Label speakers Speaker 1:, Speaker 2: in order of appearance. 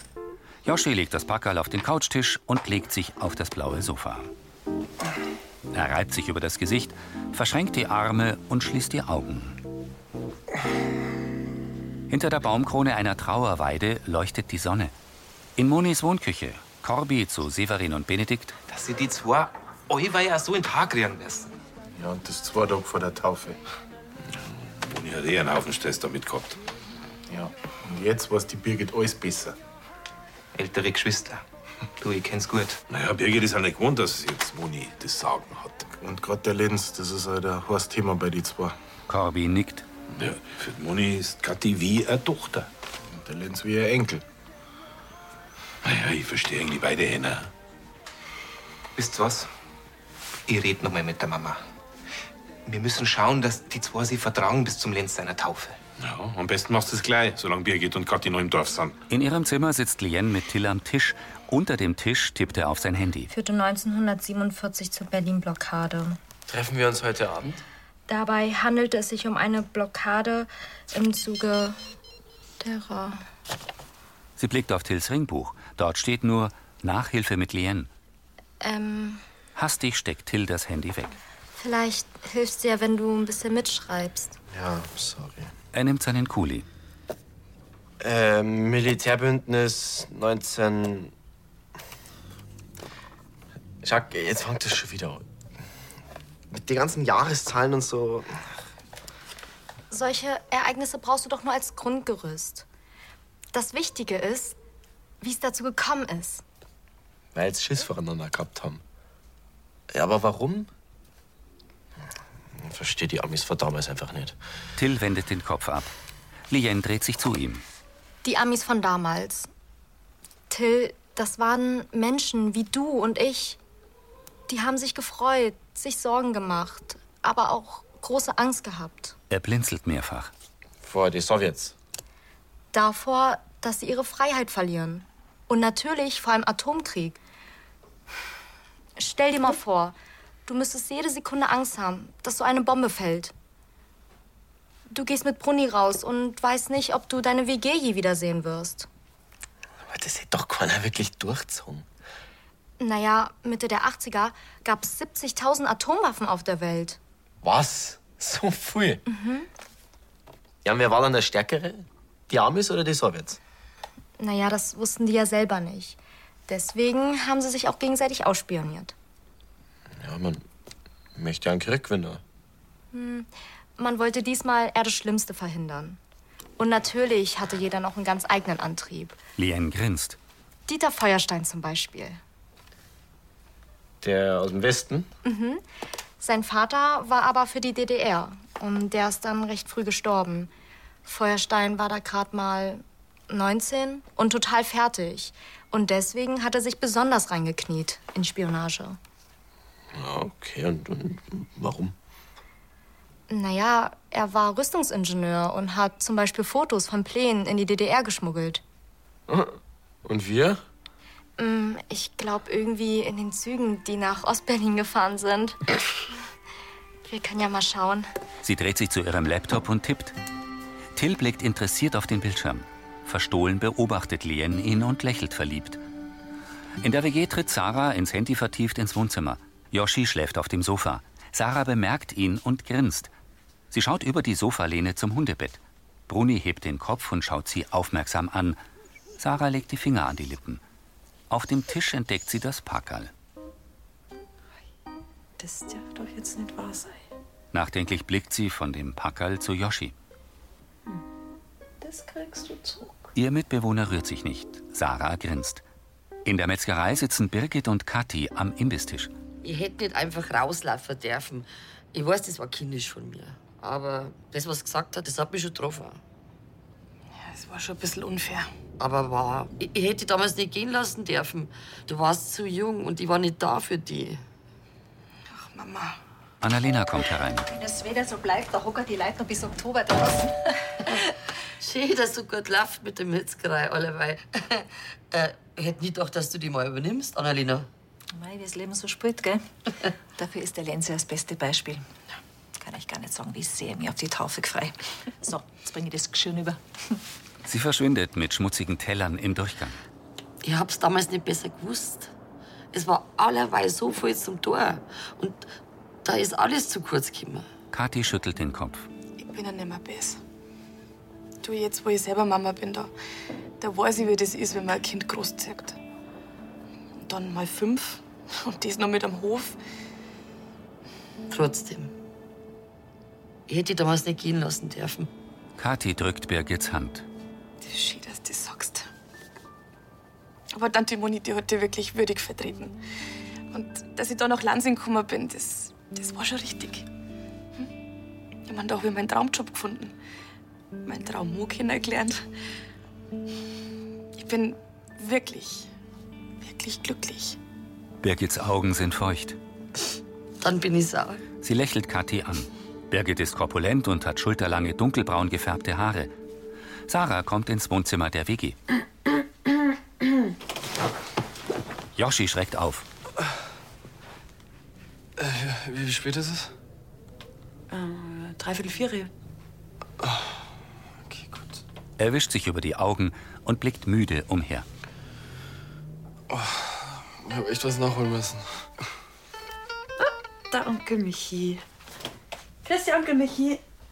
Speaker 1: Yoshi legt das Packerl auf den Couchtisch und legt sich auf das blaue Sofa. Er reibt sich über das Gesicht, verschränkt die Arme und schließt die Augen. Hinter der Baumkrone einer Trauerweide leuchtet die Sonne. In Monis Wohnküche, Corby zu Severin und Benedikt.
Speaker 2: Dass sie die zwei allweil so in den Tag rennen lassen.
Speaker 3: Ja, und das zwei Tage vor der Taufe.
Speaker 4: Und ich hatte eh einen Haufen Stress damit gehabt.
Speaker 3: Ja. Und jetzt weiß die Birgit alles besser.
Speaker 2: Ältere Geschwister. Du, ich kenn's gut.
Speaker 4: Naja, Birgit ist ja nicht gewohnt, dass jetzt Moni das Sagen hat.
Speaker 3: Und gerade der Lenz, das ist halt ein heißes Thema bei die zwei.
Speaker 1: Corby nickt.
Speaker 4: Ja, für die Moni ist Kathi wie eine Tochter.
Speaker 3: Und der Lenz wie ein Enkel.
Speaker 4: Naja, ich verstehe eigentlich beide Hände.
Speaker 2: Wisst ihr was? Ich red noch mal mit der Mama. Wir müssen schauen, dass die zwei sich vertragen bis zum Lenz seiner Taufe.
Speaker 4: Ja, am besten machst du es gleich, solange Birgit und Kathi noch im Dorf sind.
Speaker 1: In ihrem Zimmer sitzt Lien mit Till am Tisch. Unter dem Tisch tippt er auf sein Handy.
Speaker 5: Führte 1947 zur Berlin-Blockade.
Speaker 6: Treffen wir uns heute Abend?
Speaker 5: Dabei handelte es sich um eine Blockade im Zuge derer.
Speaker 1: Sie blickt auf Tills Ringbuch. Dort steht nur Nachhilfe mit Lien.
Speaker 5: Ähm,
Speaker 1: Hastig steckt Till das Handy weg.
Speaker 5: vielleicht hilfst dir ja, wenn du ein bisschen mitschreibst.
Speaker 6: Ja, sorry.
Speaker 1: Er nimmt seinen Kuli.
Speaker 6: Ähm, Militärbündnis 19. Jacques, jetzt fängt das schon wieder an. die ganzen Jahreszahlen und so.
Speaker 5: Solche Ereignisse brauchst du doch nur als Grundgerüst. Das Wichtige ist, wie es dazu gekommen ist.
Speaker 6: Weil sie Schiss voreinander gehabt haben. Ja, aber warum? Ich verstehe die Amis von damals einfach nicht.
Speaker 1: Till wendet den Kopf ab. Lien dreht sich zu ihm.
Speaker 5: Die Amis von damals. Till, das waren Menschen wie du und ich. Die haben sich gefreut, sich Sorgen gemacht, aber auch große Angst gehabt.
Speaker 1: Er blinzelt mehrfach.
Speaker 6: Vor die Sowjets.
Speaker 5: Davor, dass sie ihre Freiheit verlieren. Und natürlich vor allem Atomkrieg. Stell dir mal vor, du müsstest jede Sekunde Angst haben, dass so eine Bombe fällt. Du gehst mit Bruni raus und weißt nicht, ob du deine WG je wiedersehen wirst.
Speaker 6: Aber das hätte doch keiner wirklich durchzogen.
Speaker 5: Naja, Mitte der 80er gab es 70.000 Atomwaffen auf der Welt.
Speaker 6: Was? So viel?
Speaker 5: Mhm.
Speaker 6: Ja, und wer war dann der Stärkere? Die Amis oder die Sowjets?
Speaker 5: Naja, das wussten die ja selber nicht. Deswegen haben sie sich auch gegenseitig ausspioniert.
Speaker 6: Ja, man möchte ja einen Krieg gewinnen.
Speaker 5: Hm, man wollte diesmal eher das Schlimmste verhindern. Und natürlich hatte jeder noch einen ganz eigenen Antrieb.
Speaker 1: Lien grinst.
Speaker 5: Dieter Feuerstein zum Beispiel.
Speaker 6: Der aus dem Westen?
Speaker 5: Mhm. Sein Vater war aber für die DDR und der ist dann recht früh gestorben. Feuerstein war da gerade mal 19 und total fertig. Und deswegen hat er sich besonders reingekniet in Spionage.
Speaker 6: Ja, okay, und, und warum?
Speaker 5: Naja, er war Rüstungsingenieur und hat zum Beispiel Fotos von Plänen in die DDR geschmuggelt.
Speaker 6: Und wir?
Speaker 5: Mm, Ich glaube irgendwie in den Zügen, die nach Ostberlin gefahren sind. Wir können ja mal schauen.
Speaker 1: Sie dreht sich zu ihrem Laptop und tippt. Till blickt interessiert auf den Bildschirm. Verstohlen beobachtet Lien ihn und lächelt verliebt. In der WG tritt Sarah ins Handy vertieft ins Wohnzimmer. Yoshi schläft auf dem Sofa. Sarah bemerkt ihn und grinst. Sie schaut über die Sofalehne zum Hundebett. Bruni hebt den Kopf und schaut sie aufmerksam an. Sarah legt die Finger an die Lippen. Auf dem Tisch entdeckt sie das Packerl.
Speaker 7: Das darf doch jetzt nicht wahr sein.
Speaker 1: Nachdenklich blickt sie von dem Packerl zu Yoshi.
Speaker 7: Das kriegst du zurück.
Speaker 1: Ihr Mitbewohner rührt sich nicht. Sarah grinst. In der Metzgerei sitzen Birgit und Kathi am Imbistisch.
Speaker 8: Ich hätte nicht einfach rauslaufen dürfen. Ich weiß, das war kindisch von mir. Aber das, was er gesagt hat, das hat mich schon getroffen.
Speaker 9: Ja, es war schon ein bisschen unfair.
Speaker 8: Aber war. Ich, ich hätte damals nicht gehen lassen dürfen. Du warst zu jung und ich war nicht da für die.
Speaker 9: Ach, Mama.
Speaker 1: Annalena kommt herein.
Speaker 10: Wenn es wieder so bleibt, da hocken die Leute noch bis Oktober draußen.
Speaker 8: Schön, dass du gut läuft mit der Metzgerei, allerweil. äh, ich hätte nicht gedacht, dass du die mal übernimmst, Annalena.
Speaker 10: Mei, wie das Leben so spielt, gell? Dafür ist der Lenz ja das beste Beispiel. Kann ich gar nicht sagen, wie sehr mir auf die Taufe frei. So, jetzt bringe ich das schön über.
Speaker 1: Sie verschwindet mit schmutzigen Tellern im Durchgang.
Speaker 8: Ich hab's damals nicht besser gewusst. Es war allerweil so viel zum Tor. Und da ist alles zu kurz gekommen.
Speaker 1: Kathi schüttelt den Kopf.
Speaker 9: Ich bin ja nicht mehr besser. Du, jetzt, wo ich selber Mama bin, da, da weiß ich, wie das ist, wenn man ein Kind großzieht. Und dann mal fünf und das noch mit am Hof.
Speaker 8: Trotzdem. Ich hätte dich damals nicht gehen lassen dürfen.
Speaker 1: Kathi drückt Birgits Hand.
Speaker 9: Das ist schön, dass du das sagst. Aber Tante Moni, die hat dich wirklich würdig vertreten. Und dass ich da nach Lansing gekommen bin, das, das war schon richtig. Hm? Ich meine, da habe ich meinen Traumjob gefunden. Mein Traum kennengelernt. Ich bin wirklich, wirklich glücklich.
Speaker 1: Birgits Augen sind feucht.
Speaker 8: Dann bin ich sauer.
Speaker 1: Sie lächelt Kathi an. Birgit ist korpulent und hat schulterlange, dunkelbraun gefärbte Haare. Sarah kommt ins Wohnzimmer der WG. Yoshi schreckt auf.
Speaker 11: Wie spät ist es?
Speaker 7: Äh, dreiviertel vier.
Speaker 11: Ah,
Speaker 1: Er wischt sich über die Augen und blickt müde umher.
Speaker 11: Ich hab echt was nachholen müssen.
Speaker 7: Der Onkel Michi. Christi, Onkel Michi.